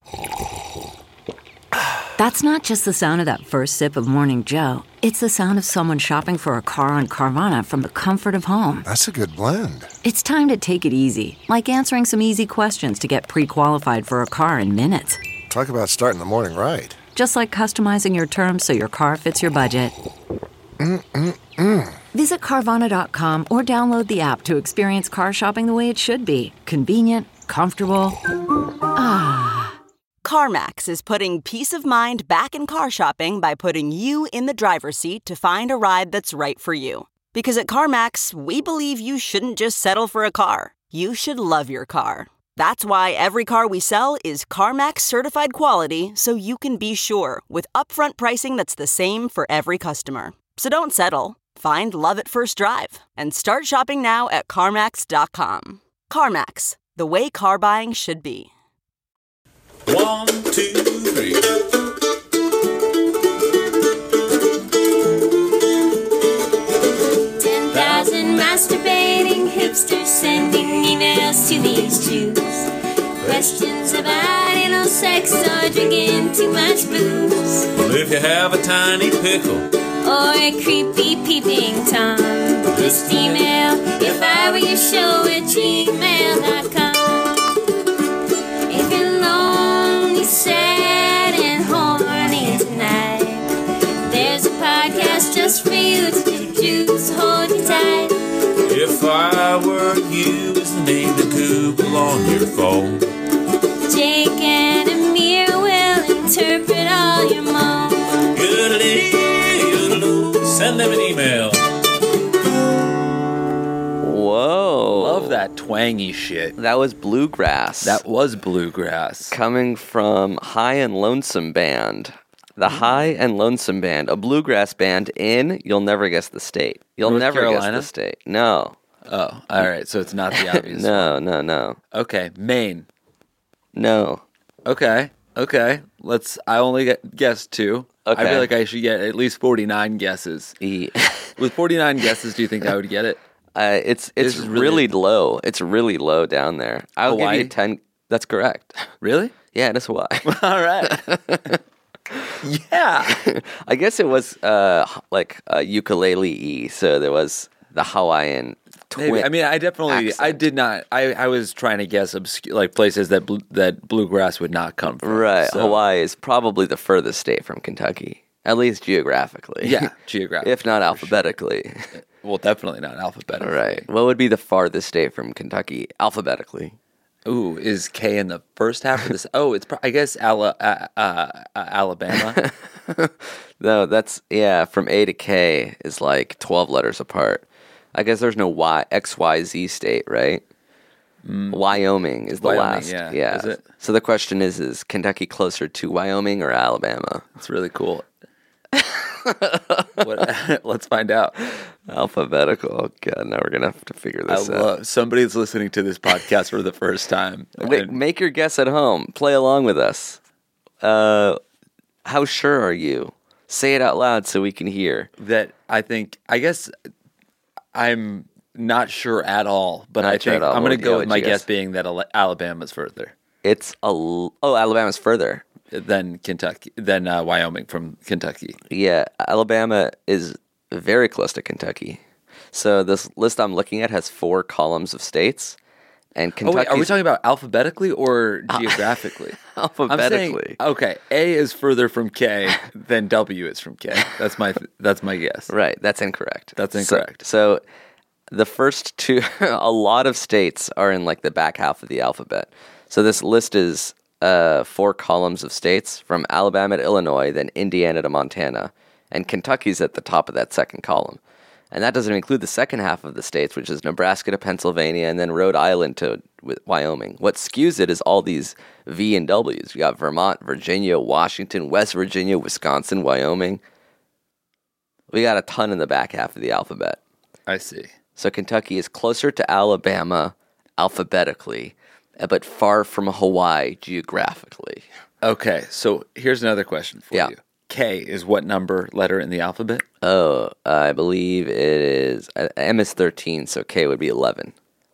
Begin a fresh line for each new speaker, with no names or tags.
That's not just the sound of that first sip of Morning Joe. It's the sound of someone shopping for a car on Carvana from the comfort of home.
That's a good blend.
It's time to take it easy, like answering some easy questions to get pre qualified for a car in minutes.
Talk about starting the morning right.
Just like customizing your terms so your car fits your budget. Visit Carvana.com or download the app to experience car shopping the way it should be convenient, comfortable.
CarMax is putting peace of mind back in car shopping by putting you in the driver's seat to find a ride that's right for you. Because at CarMax, we believe you shouldn't just settle for a car, you should love your car. That's why every car we sell is CarMax certified quality so you can be sure with upfront pricing that's the same for every customer. So don't settle. Find love at first drive and start shopping now at CarMax.com. CarMax, the way car buying should be.
One, two, three.
Ten thousand masturbating hipsters sending emails to these Jews. Questions about anal sex or drinking too much booze.
Well, if you have a tiny pickle,
Or a creepy peeping Tom. Just email if I were your show at gmail.com. If you're lonely, sad, and horny tonight. There's a podcast just for you to juice, hold you tight.
if I were you, is the name to Google on your phone.
Jake and Amir will interpret all your moans.
Yodelay, yodeloo. Send them an email.
Whoa.
Love that twangy shit.
That was bluegrass.
That was bluegrass.
coming from High and Lonesome Band. The
Mm.
High and Lonesome Band, a bluegrass band in you'll never guess the state. You'll
North
never
Carolina?
guess the state. No.
Oh, all right. So it's not the obvious.
No, no, no.
Okay, Maine.
No.
Okay, okay. Let's. I only get, guessed two. I
Okay.
feel like I should get at least forty-nine guesses.
E-
With forty-nine guesses, do you think I would get it?
uh, it's it's
is
really,
really-
low. It's really low down there. I'll give
Hawaii?
you 10 That's correct.
Really?
Yeah, that's why.
All right. yeah.
I guess it was uh h- like uh, ukulele e so there was the Hawaiian twin.
Maybe. I mean, I definitely. I
accent.
did not. I, I was trying to guess obscure like places that bl- that bluegrass would not come from.
Right.
So-
Hawaii is probably the furthest state from Kentucky, at least geographically.
Yeah, geographically,
if not alphabetically.
Well, definitely not alphabetical.
right. What would be the farthest state from Kentucky alphabetically?
Ooh, is K in the first half of this? Oh, it's pro- I guess Ala- uh, uh, uh, Alabama.
No, that's yeah, from A to K is like 12 letters apart. I guess there's no Y X Y Z state, right? Wyoming is the
Mm. Wyoming,
last.
yeah. Is it?
So the question is is Kentucky closer to Wyoming or Alabama?
It's really cool. what, let's find out.
Alphabetical. God, now we're going to have to figure
I
this out.
love somebody's listening to this podcast for the first time.
Wait,
And
make your guess at home. Play along with us. Uh, how sure are you? Say it out loud so we can hear.
that I think I guess I'm not sure at all, but
Not
I
sure
think
at all.
I'm going
What-
to
yeah,
go
what'd
with my
you guess?
guess being that Ala- Alabama's further
It's a l- oh, Alabama's further.
than Kentucky than uh, Wyoming from Kentucky.
Yeah, Alabama is very close to Kentucky. So this list I'm looking at has four columns of states, and
Oh
Kentucky.
wait, are we talking about alphabetically or geographically? I'm saying-
Uh, alphabetically?
okay, A is further from K than W is from K. That's my that's my guess.
Right, that's incorrect.
That's
So-
incorrect.
So, the first two, a lot of states are in like the back half of the alphabet. So this list is uh, four columns of states from Alabama to Illinois, then Indiana to Montana, and Kentucky's at the top of that second column. And that doesn't include the second half of the states, which is Nebraska to Pennsylvania, and then Rhode Island to Wi- Wyoming. What skews it is all these V and Ws. You got Vermont, Virginia, Washington, West Virginia, Wisconsin, Wyoming. We got a ton in the back half of the alphabet.
I see.
So Kentucky is closer to Alabama alphabetically, uh, but far from Hawaii geographically.
Okay, so here's another question for
Yeah.
you. K is what number letter in the alphabet?
Oh, I believe it is. uh, M is 13, so K would be 11.